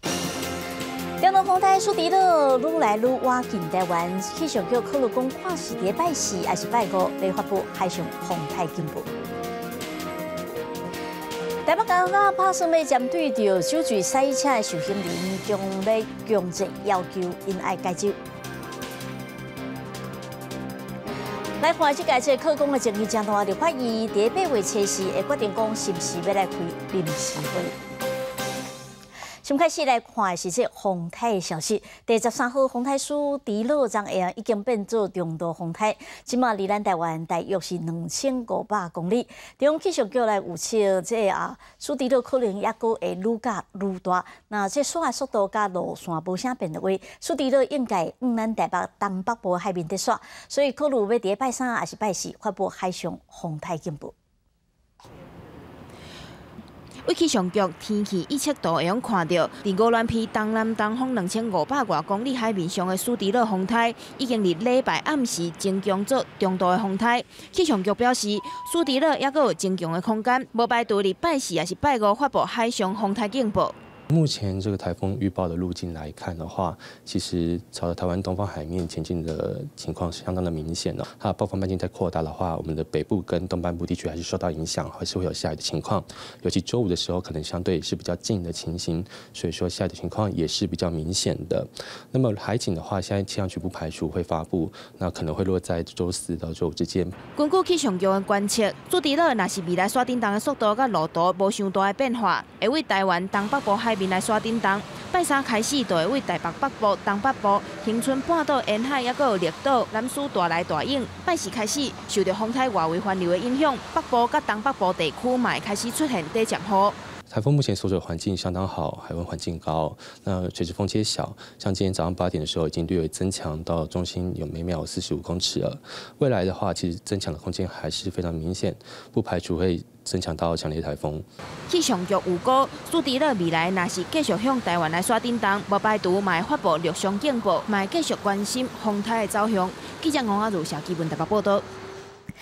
中东风台苏迪勒愈来愈晚近台湾，气象局考虑讲看是礼拜四还是拜五来发布海上风台警报。台北港啊，拍算要针对着酒醉赛车的受刑人，将要强制要求因爱戒酒。来看这届课工的争议，将大，就发现第八月初时会决定讲是不是要来开临时会。先开始来看的是这洪台的消息。第十三号洪台苏迪洛张下已经变做中度洪台，即嘛离咱台湾大约是两千五百公里。中气象局来预测，这啊苏迪洛可能也阁会愈加愈大。那这刷的速度加路线无啥变的话，苏迪洛应该往咱台北东北部海面在刷，所以考虑要伫拜三还是拜四发布海上洪台警报。为气象局天气预测图会用看到，伫五乱片东南东风两千五百外公里海面上的苏迪勒风台，已经伫礼拜暗时增强做中度的风台。气象局表示，苏迪勒还阁有增强的空间，无排除伫拜四还是拜五发布海上风台警报。目前这个台风预报的路径来看的话，其实朝着台湾东方海面前进的情况是相当的明显的。它暴风半径在扩大的话，我们的北部跟东半部地区还是受到影响，还是会有下雨的情况。尤其周五的时候，可能相对是比较近的情形，所以说下雨的情况也是比较明显的。那么海警的话，现在气象局不排除会发布，那可能会落在周四到周五之间。根据气象局的观测，朱迪勒那是未来刷叮当的速度跟路途无相大的变化，会为台湾东北部海。面来刷叮当，拜三开始就会为台北北部、东北部、恒春半岛沿海，也有绿岛、南苏大来大影。拜四开始，受到风台外围环流的影响，北部甲东北部地区嘛会开始出现低降雨。台风目前所处环境相当好，海温环境高，那垂直风切小，像今天早上八点的时候，已经略微增强到中心有每秒四十五公尺了。未来的话，其实增强的空间还是非常明显，不排除会增强到强烈台风。气象局预告，苏迪勒未来若是继续向台湾来刷叮当，无排除卖发布陆上警报，卖继续关心风台的走向。记者王阿如小基本台北报道。